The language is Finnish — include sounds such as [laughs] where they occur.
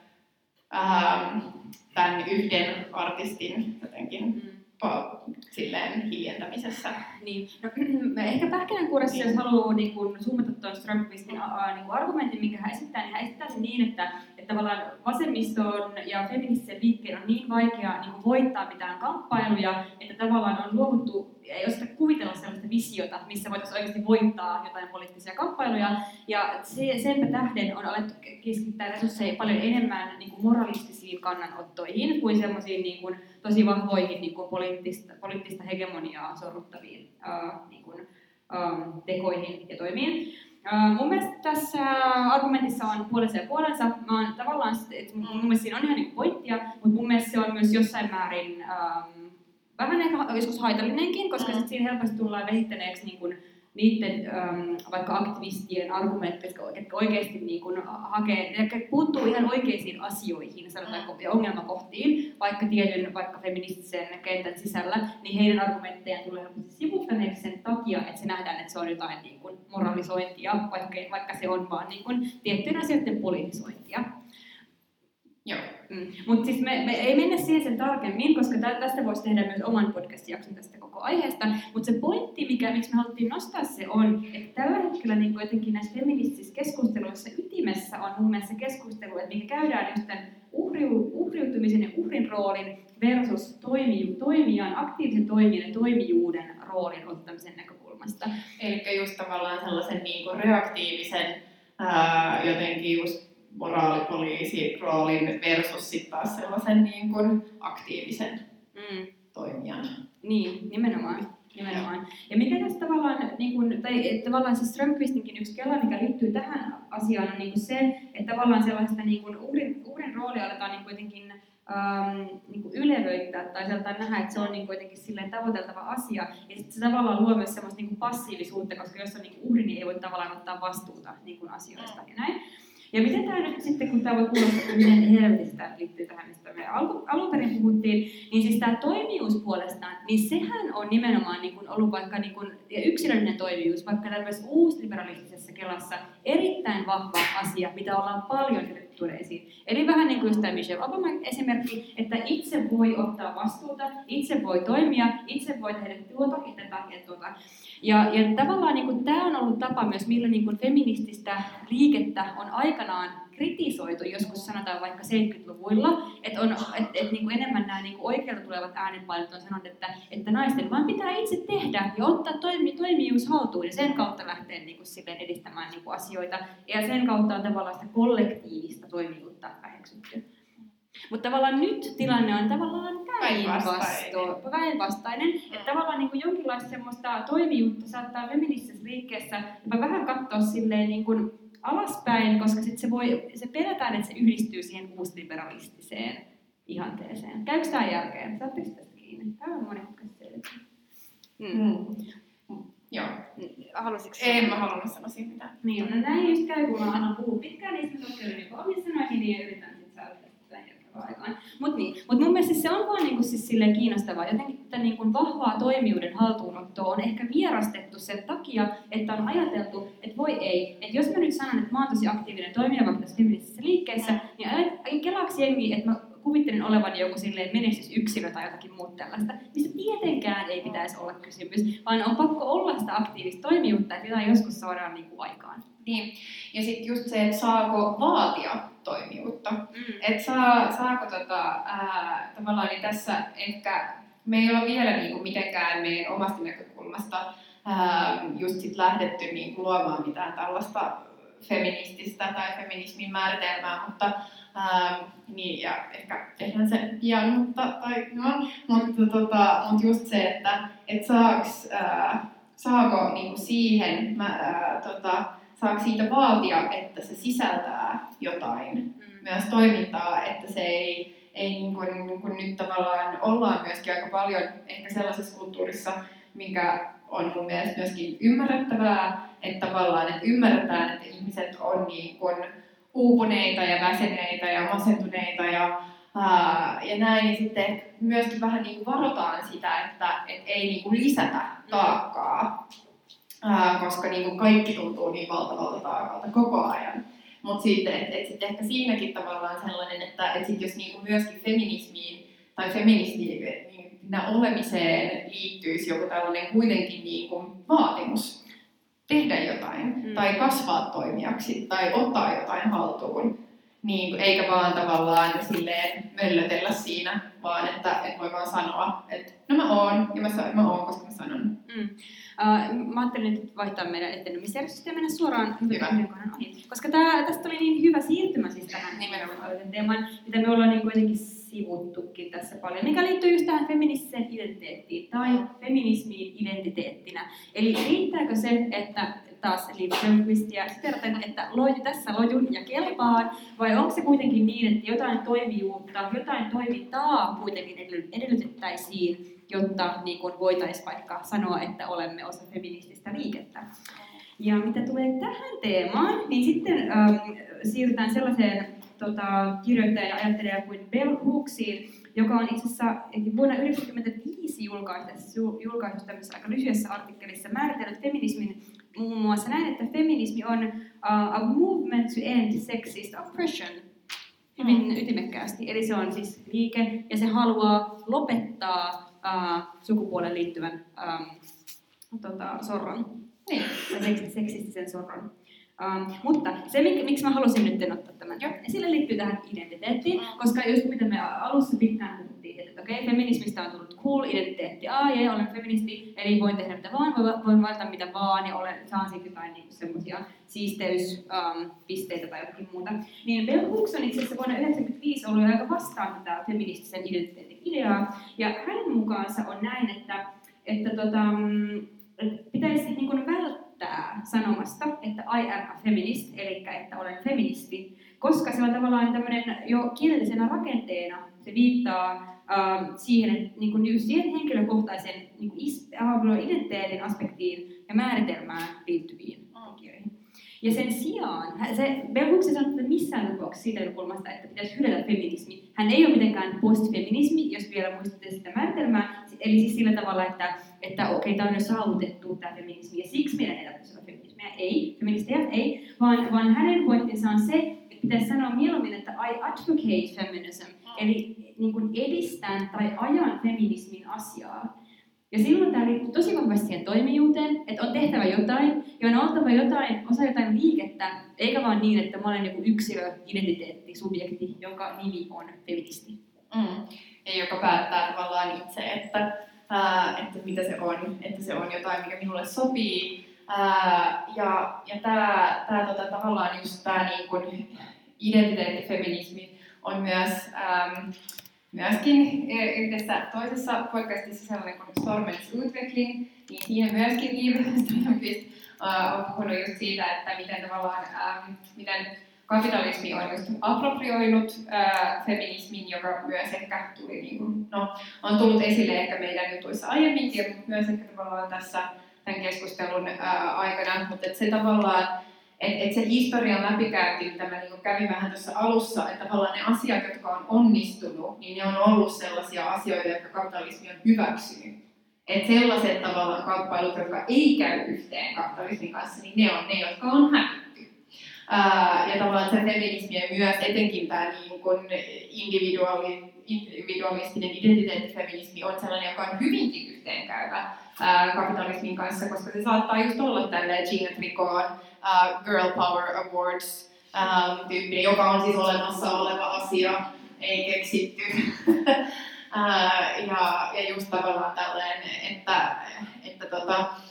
ää, tämän yhden artistin jotenkin mm silleen hiljentämisessä. Niin. No, [clears throat] ehkä pähkinänkuoressa, niin. jos haluaa niin kun, zoomata tuon Strömqvistin niin argumentin, minkä hän esittää, niin hän esittää sen niin, että, että tavallaan vasemmiston ja feministisen liikkeen on niin vaikea niin voittaa mitään kamppailuja, että tavallaan on luovuttu ei osata kuvitella sellaista visiota, missä voitaisiin oikeasti voittaa jotain poliittisia kamppailuja. Ja se, senpä tähden on alettu keskittää resursseja paljon enemmän niin kuin moralistisiin kannanottoihin kuin sellaisiin niin kuin, tosi vahvoihin niin kuin poliittista, poliittista hegemoniaa sorruttaviin ää, niin kuin, ää, tekoihin ja toimiin. Uh, mun mielestä tässä argumentissa on puolensa ja puolensa. Mä oon tavallaan, että mun mielestä siinä on ihan niin pointtia, mutta mun mielestä se on myös jossain määrin um, vähän ehkä joskus haitallinenkin, koska mm. sit siinä helposti tullaan vehittäneeksi niin kuin, niiden ähm, vaikka aktivistien argumentteja, jotka oikeasti niin kuin, hakee, jotka puuttuu ihan oikeisiin asioihin sanotaanko, ja ongelmakohtiin, vaikka tietyn vaikka feministisen kentän sisällä, niin heidän argumenttejaan tulee helposti sivuttaneeksi sen takia, että se nähdään, että se on jotain niin kuin, moralisointia, vaikka, vaikka se on vaan niin kuin, tiettyjen asioiden politisointia. Joo. Mm. Mutta siis me, me ei mennä siihen sen tarkemmin, koska tästä voisi tehdä myös oman podcast-jakson tästä koko aiheesta. Mutta se pointti, mikä, miksi me haluttiin nostaa se on, että tällä hetkellä niin jotenkin näissä feministisissä keskusteluissa ytimessä on mun mielestä keskustelu, että mikä käydään just tämän uhriu, uhriutumisen ja uhrin roolin versus toimi, toimijan, aktiivisen toimijan ja toimijuuden roolin ottamisen näkökulmasta. Eli just tavallaan sellaisen niin kuin reaktiivisen ää, jotenkin just moraalipoliisi roolin versus sitten taas sellaisen niin kuin aktiivisen mm. toimijan. Niin, nimenomaan. Nimenomaan. Ja mikä tässä tavallaan, niin kuin, tai tavallaan se Strömqvistinkin yksi kela, mikä liittyy tähän asiaan, on niin kuin se, että tavallaan sellaista niin kuin uhrin, uhrin roolia aletaan niin kuitenkin ähm, niin kuin ylevöittää tai sieltä nähdä, että se on niin kuitenkin silleen tavoiteltava asia. Ja sitten se tavallaan luo myös semmoista niin kuin passiivisuutta, koska jos on niin kuin uhri, niin ei voi tavallaan ottaa vastuuta niin kuin asioista ja näin. Ja miten tämä nyt sitten, kun tämä voi kuulostaa, miten helvetistä liittyy tähän, mistä me alun perin puhuttiin, niin siis tämä toimijuus puolestaan, niin sehän on nimenomaan niin kuin ollut vaikka niin kuin, ja yksilöllinen toimijuus, vaikka tällaisessa uusliberalistisessa kelassa erittäin vahva asia, mitä ollaan paljon esiin. Eli vähän niin kuin tämä Michelle Obama esimerkki, että itse voi ottaa vastuuta, itse voi toimia, itse voi tehdä tuota tätä ja tuota. Ja, ja tavallaan niin kuin, tämä on ollut tapa myös, millä niin kuin, feminististä liikettä on aikanaan kritisoitu, joskus sanotaan vaikka 70-luvuilla, että, on, että, että niin kuin enemmän nämä niin kuin oikealta tulevat äänenpainot on sanonut, että, että naisten vaan pitää itse tehdä ja ottaa toimi, toimijuus haltuun ja sen kautta lähteä niin kuin, edistämään niin kuin asioita. Ja sen kautta on tavallaan sitä kollektiivista toimijuutta väheksytty. Mutta tavallaan nyt tilanne on tavallaan päinvastainen. päinvastainen. Että tavallaan niin kuin jonkinlaista semmoista toimijuutta saattaa feministisessä liikkeessä jopa vähän katsoa silleen niin kuin alaspäin, koska sit se, voi, se pelätään, että se yhdistyy siihen uusliberalistiseen ihanteeseen. Käykö tämä järkeen? Saatteko tästä kiinni? Tämä on monimutkaisesti mm. mm. Joo. Haluaisitko En mä halunnut sanoa siitä mitään. Niin, no näin just käy, kun mä aina puhun pitkään, niin mä sotkelen niin omissa sanoihin ja yritän sitten aikaan. Mutta niin. Mut mun mielestä se on vaan niinku siis silleen kiinnostavaa. Jotenkin tätä niinku vahvaa toimijuuden haltuunottoa on ehkä vierastettu sen takia, että on ajateltu, että voi ei. Että jos mä nyt sanon, että mä oon tosi aktiivinen toimija vaikka tässä feministisessä liikkeessä, niin kelaaksi jengi, että mä kuvittelin olevan joku silleen menestysyksilö tai jotakin muuta tällaista, mistä tietenkään ei pitäisi olla kysymys, vaan on pakko olla sitä aktiivista toimijuutta, että jotain joskus saadaan niin kuin aikaan. Niin. Ja sitten just se, että saako vaatia toimijuutta. Mm. Että saa, saako tota, ää, tavallaan niin tässä ehkä me ei ole vielä niin kuin mitenkään meidän omasta näkökulmasta ää, just sit lähdetty niin kuin luomaan mitään tällaista feminististä tai feminismin määritelmää, mutta ää, niin, ja ehkä tehdään se pian, mutta, tai, no, mutta, tota, mutta just se, että et saaks, ää, saako niin kuin siihen mä, ää, tota, saako siitä vaatia, että se sisältää jotain, Mm. myös toimintaa, että se ei, ei niin kuin, niin kuin nyt tavallaan ollaan myöskin aika paljon ehkä sellaisessa kulttuurissa, mikä on mun mielestä myöskin ymmärrettävää, että tavallaan että ymmärretään, että ihmiset on niin kuin uupuneita ja väsyneitä ja masentuneita ja, ää, ja näin, niin sitten myöskin vähän niin kuin varotaan sitä, että et ei niin kuin lisätä taakkaa, ää, koska niin kuin kaikki tuntuu niin valtavalta taakalta koko ajan. Mutta sitten, että et sit ehkä siinäkin tavallaan sellainen, että et sit jos niinku myöskin feminismiin tai feministiinä olemiseen liittyisi joku tällainen kuitenkin niinku vaatimus tehdä jotain Mm. tai kasvaa toimijaksi tai ottaa jotain haltuun, niin, eikä vaan tavallaan silleen möllötellä siinä, vaan että et voi vaan sanoa, että no mä oon ja mä, sa- mä oon, koska mä sanon. Uh, mä ajattelin nyt vaihtaa meidän etenemisjärjestystä ja mennä suoraan Hyvä. kohdan ohi. Koska tää, tästä oli niin hyvä siirtymä siis tähän nimenomaan teemaan, mitä me ollaan niin kuitenkin sivuttukin tässä paljon, mikä liittyy just tähän feministiseen identiteettiin tai feminismiin identiteettinä. Eli riittääkö se, että taas Liv Strömqvistia siteraten, että loju, tässä lojun ja kelpaan, vai onko se kuitenkin niin, että jotain toimijuutta, jotain toimintaa kuitenkin edelly- edellytettäisiin jotta niin voitaisiin vaikka sanoa, että olemme osa feminististä liikettä. Ja mitä tulee tähän teemaan, niin sitten ähm, siirrytään sellaiseen tota, kirjoittajan ja ajattelijan kuin Bell Hooksiin, joka on itse asiassa vuonna 1995 julkaisussa, julkaisussa tämmöisessä aika lyhyessä artikkelissa määritellyt feminismin muun muassa näin, että feminismi on uh, a movement to end sexist oppression hyvin ytimekkäästi. Eli se on siis liike ja se haluaa lopettaa uh, sukupuolen liittyvän um, tota, sorron, Niin. seksistisen sorron. Um, mutta se, mik, miksi mä halusin nyt ottaa tämän Joo. esille, liittyy tähän identiteettiin, koska just mitä me alussa pitkään puhuttiin, että okei, feminismistä on tullut cool identiteetti, aa, jee, olen feministi, eli voin tehdä mitä vaan, voin, valita mitä vaan, ja olen, saan siitä jotain niin semmoisia siisteyspisteitä tai jotakin muuta. Niin Bell Hooks on itse asiassa vuonna 1995 ollut aika vastaan tätä feministisen identiteetin ideaa, ja hänen mukaansa on näin, että, että tota, mm, että pitäisi niin kuin välttää sanomasta, että I am a feminist, eli että olen feministi, koska se on tavallaan tämmöinen jo kielellisenä rakenteena, se viittaa ähm, siihen, että niin kuin just siihen henkilökohtaisen niin kuin is, äh, identiteetin aspektiin ja määritelmään liittyviin tekijöihin. Ja sen sijaan, se Bell ei sanonut että missään tapauksessa siitä näkökulmasta, että pitäisi hylätä feminismi. Hän ei ole mitenkään postfeminismi, jos vielä muistatte sitä määritelmää. Eli siis sillä tavalla, että, että okei, tämä on jo saavutettu tämä feminismi, ja siksi meidän ei tarvitse olla feminismiä. Ei, feministejä ei, vaan, vaan hänen pointtinsa on se, että pitäisi sanoa mieluummin, että I advocate feminism, eli niin kuin edistän tai ajan feminismin asiaa. Ja silloin tämä liittyy tosi vahvasti siihen toimijuuteen, että on tehtävä jotain ja on oltava jotain, osa jotain liikettä, eikä vaan niin, että mä olen joku yksilö, identiteetti, subjekti, jonka nimi on feministi. Mm. Ja joka päättää tavallaan itse, että, ää, että mitä se on, että se on jotain, mikä minulle sopii. Ää, ja ja tämä tota, tavallaan just tämä niin identiteettifeminismi on myös ähm, myöskin e- yhdessä toisessa podcastissa sellainen kuin Stormens Utveckling, niin siinä myöskin Liv äh, on puhunut just siitä, että miten tavallaan, ähm, miten kapitalismi on just approprioinut äh, feminismin, joka myös ehkä tuli, niin kuin, no, on tullut esille ehkä meidän jutuissa aiemminkin, mutta myös ehkä tavallaan tässä tämän keskustelun äh, aikana, mutta se tavallaan, että et se historian läpikäynti, mitä mä niinku kävin vähän tuossa alussa, että tavallaan ne asiat, jotka on onnistunut, niin ne on ollut sellaisia asioita, jotka kapitalismi on hyväksynyt. Että sellaiset tavallaan kamppailut, jotka ei käy yhteen kapitalismin kanssa, niin ne on ne, jotka on hävitty. Ja tavallaan se feminismi ja myös etenkin tämä niin kun individualistinen identiteettifeminismi on sellainen, joka on hyvinkin yhteenkäyvä ää, kapitalismin kanssa, koska se saattaa just olla tälle Gina Tricon uh, Girl Power Awards um, tyyppinen, joka on siis olemassa oleva asia, ei keksitty. [laughs] uh, ja, ja just tavallaan tällainen, että, että tota,